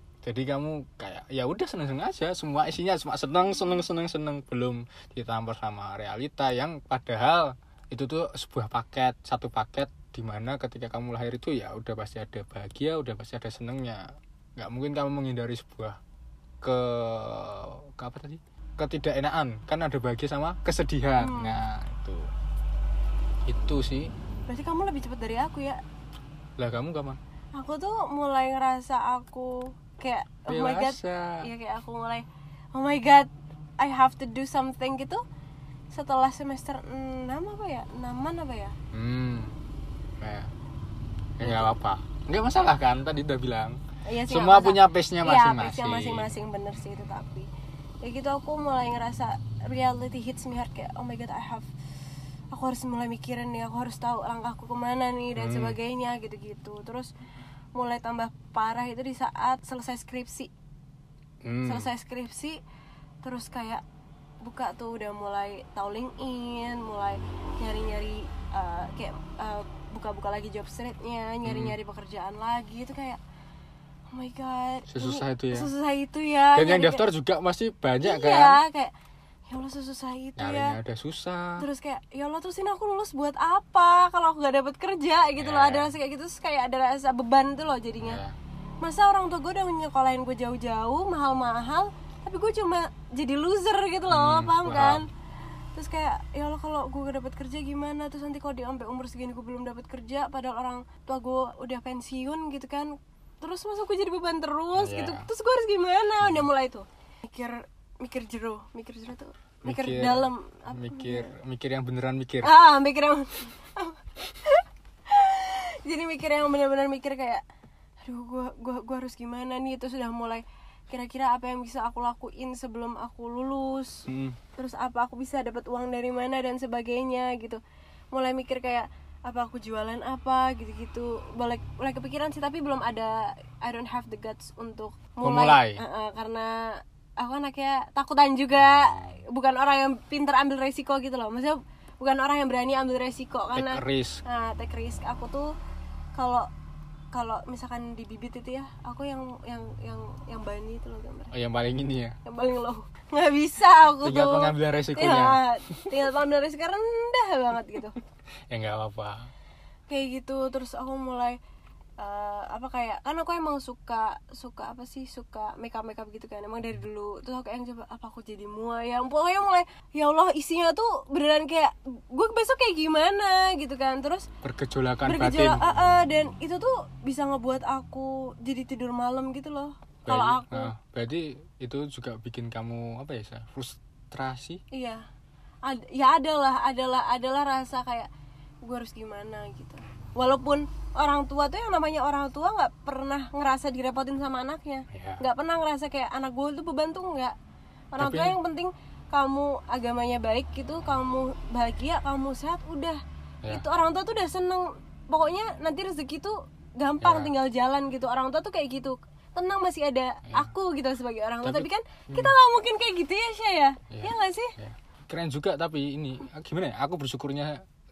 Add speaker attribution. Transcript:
Speaker 1: Jadi kamu kayak ya udah seneng seneng aja. Semua isinya cuma seneng seneng seneng seneng. Belum ditambah sama realita yang padahal itu tuh sebuah paket satu paket di mana ketika kamu lahir itu ya udah pasti ada bahagia udah pasti ada senengnya. Nggak mungkin kamu menghindari sebuah ke, ke apa tadi? Ketidakenaan. Kan ada bahagia sama kesedihan.
Speaker 2: Hmm.
Speaker 1: nah itu. Itu sih.
Speaker 2: Berarti kamu lebih cepat dari aku ya?
Speaker 1: Lah kamu kapan?
Speaker 2: Aku tuh mulai ngerasa aku kayak oh my god Iya kayak aku mulai oh my god I have to do something gitu setelah semester 6 apa ya 6 apa ya
Speaker 1: Hmm. Ya. Ya nggak apa-apa. Nggak masalah kan tadi udah bilang.
Speaker 2: Iya sih,
Speaker 1: Semua punya
Speaker 2: masalah.
Speaker 1: pace-nya
Speaker 2: Iya,
Speaker 1: masing-masing.
Speaker 2: pace-nya masing-masing bener sih itu tapi ya gitu aku mulai ngerasa reality hits me hard kayak oh my god I have aku harus mulai mikirin nih aku harus tahu langkahku ke mana nih dan
Speaker 1: Hmm.
Speaker 2: sebagainya gitu-gitu terus mulai tambah parah itu di saat selesai skripsi
Speaker 1: Hmm.
Speaker 2: selesai skripsi terus kayak buka tuh udah mulai tahu LinkedIn mulai nyari-nyari uh, kayak uh, buka-buka lagi job streetnya nyari-nyari pekerjaan lagi itu kayak oh my god
Speaker 1: Sesusah
Speaker 2: ini
Speaker 1: itu ya.
Speaker 2: sesusah itu ya
Speaker 1: Dan yang daftar juga masih banyak
Speaker 2: iya
Speaker 1: kan.
Speaker 2: kayak ya Allah sesusah itu
Speaker 1: Nyarinya
Speaker 2: ya
Speaker 1: ada susah.
Speaker 2: terus kayak ya Allah terus ini aku lulus buat apa kalau aku gak dapet kerja gitu loh
Speaker 1: Iya.
Speaker 2: ada rasa kayak gitu terus kayak ada rasa beban tuh loh jadinya
Speaker 1: Ya.
Speaker 2: masa orang tua gue udah nyekolahin gue jauh-jauh mahal-mahal tapi gue cuma jadi loser gitu loh
Speaker 1: Hmm,
Speaker 2: paham
Speaker 1: paham.
Speaker 2: kan terus kayak ya Allah kalau gue gak dapat kerja gimana terus nanti kalau di sampai umur segini gue belum dapat kerja padahal orang tua gue udah pensiun gitu kan terus masa gue jadi beban terus
Speaker 1: Iya.
Speaker 2: gitu terus gue harus gimana udah mulai tuh mikir mikir jero mikir jero tuh mikir, dalam apa
Speaker 1: mikir mikir yang beneran mikir.
Speaker 2: Ah mikir yang jadi mikir yang benar-benar mikir kayak aduh gua gua gua harus gimana nih? Itu sudah mulai kira-kira apa yang bisa aku lakuin sebelum aku lulus.
Speaker 1: Hmm.
Speaker 2: terus apa aku bisa dapat uang dari mana dan sebagainya gitu. Mulai mikir kayak apa aku jualan apa? Gitu-gitu. Mulai mulai kepikiran sih tapi belum ada I don't have the guts untuk
Speaker 1: Memulai.
Speaker 2: mulai. Eh, eh, karena aku anaknya takutan juga. Bukan orang yang pinter ambil resiko gitu loh. Maksudnya bukan orang yang berani ambil resiko karena
Speaker 1: take risk.
Speaker 2: Nah take risk. Aku tuh kalau kalau misalkan di bibit itu ya aku yang yang yang yang bani itu loh gambar.
Speaker 1: Oh, yang paling ini ya?
Speaker 2: Yang paling low. Nggak bisa aku
Speaker 1: Tinggal
Speaker 2: tuh.
Speaker 1: pengambilan resikonya.
Speaker 2: ya, tinggal pengambilan resiko rendah banget gitu.
Speaker 1: Ya nggak apa-apa.
Speaker 2: Kayak gitu. Terus aku mulai eh, apa kayak kan aku emang suka suka apa sih suka makeup makeup gitu kan. Emang dari dulu. Terus aku yang coba apa aku jadi mua ya pokoknya mulai ya Allah isinya tuh beneran kayak gue besok kayak gimana? Gitu kan. Terus
Speaker 1: bergejolakan
Speaker 2: bergejolak ah, ah, dan itu tuh bisa ngebuat aku jadi tidur malam gitu loh. Kalau
Speaker 1: Berarti-
Speaker 2: aku.
Speaker 1: nah, berarti itu juga bikin kamu apa ya Sa? frustrasi?
Speaker 2: Iya. Ad- ya adalah adalah adalah rasa kayak gue harus gimana? gitu walaupun orang tua tuh yang namanya orang tua nggak pernah ngerasa direpotin sama anaknya.
Speaker 1: Iya.
Speaker 2: nggak pernah ngerasa kayak anak gue tuh beban tuh nggak. Orang
Speaker 1: Tapi-
Speaker 2: tua yang penting kamu agamanya baik gitu kamu bahagia kamu sehat udah.
Speaker 1: Ya.
Speaker 2: itu orang tua tuh udah seneng. Pokoknya nanti rezeki tuh gampang
Speaker 1: Ya.
Speaker 2: tinggal jalan gitu. Orang tua tuh kayak gitu. Tenang masih ada aku gitu sebagai orang tua.
Speaker 1: Tapi-
Speaker 2: tapi, kan kita nggak mungkin kayak gitu ya Syah ya?
Speaker 1: Ya.
Speaker 2: ya nggak sih?
Speaker 1: Ya. keren juga tapi ini gimana ya? Aku bersyukurnya